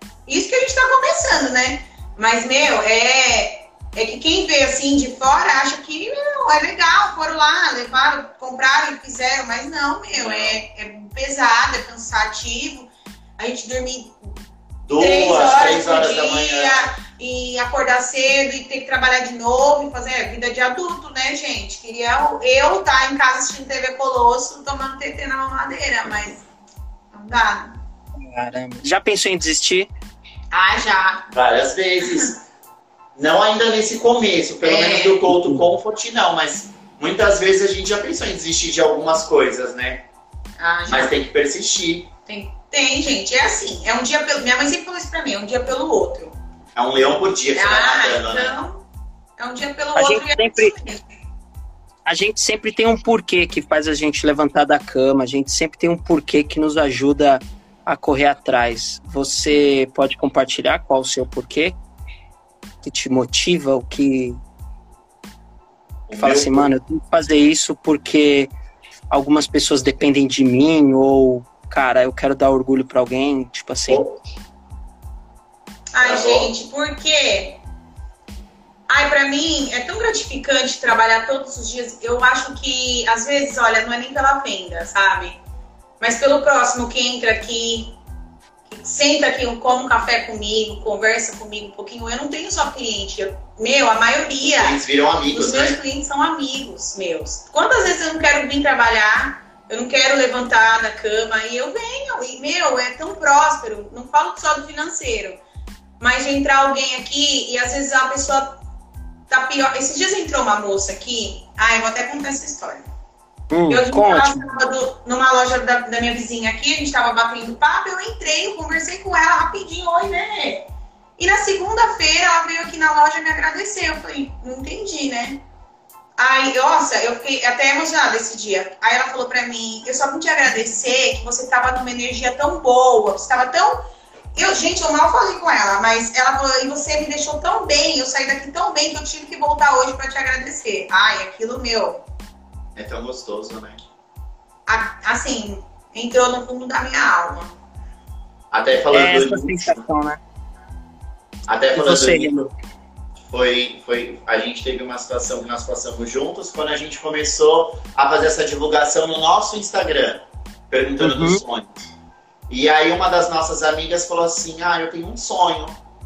Isso que a gente tá começando, né? Mas, meu, é, é que quem vê assim de fora acha que, meu, é legal, foram lá, levaram, compraram e fizeram, mas não, meu, é, é pesado, é cansativo. A gente dormir três duas, horas três por horas dia da manhã. e acordar cedo e ter que trabalhar de novo e fazer é, vida de adulto, né, gente? Queria eu estar em casa assistindo TV Colosso, tomando TT na mamadeira, mas não dá. Caramba. Já pensou em desistir? Ah, já. Várias vezes. Não ainda nesse começo, pelo É. menos do Go to Comfort, não, mas muitas vezes a gente já pensou em desistir de algumas coisas, né? Ah, já. Mas tem que persistir. Tem, tem, gente. É assim. É um dia pelo. Minha mãe sempre falou isso pra mim, é um dia pelo outro. É um leão por dia que você vai Ah, matando, né? então. É um dia pelo A outro gente e é sempre-. A gente sempre tem um porquê que faz a gente levantar da cama, a gente sempre tem um porquê que nos ajuda a correr atrás. Você pode compartilhar qual o seu porquê? Que te motiva, o que O fala meu- assim, mano, eu tenho que fazer isso porque algumas pessoas dependem de mim, ou, cara, eu quero dar orgulho pra alguém, tipo assim. Ai, gente, por quê? Ai, pra mim é tão gratificante trabalhar todos os dias. Eu acho que, às vezes, olha, não é nem pela venda, sabe? Mas pelo próximo que entra aqui, senta aqui, come um café comigo, conversa comigo um pouquinho. Eu não tenho só cliente. eu- meu, a maioria Eles viram os amigos, meus né? clientes são amigos meus. Quantas vezes eu não quero vir trabalhar, eu não quero levantar da cama e eu venho. E, meu, é tão próspero. Não falo só do financeiro. Mas de entrar alguém aqui e às vezes a pessoa tá pior. Esses dias entrou uma moça aqui. Ah, eu vou até contar essa história. Hum, Eu sábado numa loja da, da minha vizinha aqui, a gente tava batendo papo, eu entrei, eu conversei com ela rapidinho, oi, né? E na segunda-feira ela veio aqui na loja me agradecer. Eu falei, não entendi, né? Aí, nossa, eu fiquei até emocionada esse dia. Aí ela falou pra mim, eu só vim te agradecer que você tava numa energia tão boa, você tava tão. Eu, gente, eu mal falei com ela, mas ela falou, e você me deixou tão bem, eu saí daqui tão bem que eu tive que voltar hoje pra te agradecer. Ai, aquilo meu. É tão gostoso, né? a- assim, entrou no fundo da minha alma. Até falando É do essa sensação, né? até falando você, do foi, foi, a gente teve uma situação que nós passamos juntos quando a gente começou a fazer essa divulgação no nosso Instagram, perguntando Uhum. dos sonhos. E aí uma das nossas amigas falou assim, ah, eu tenho um sonho.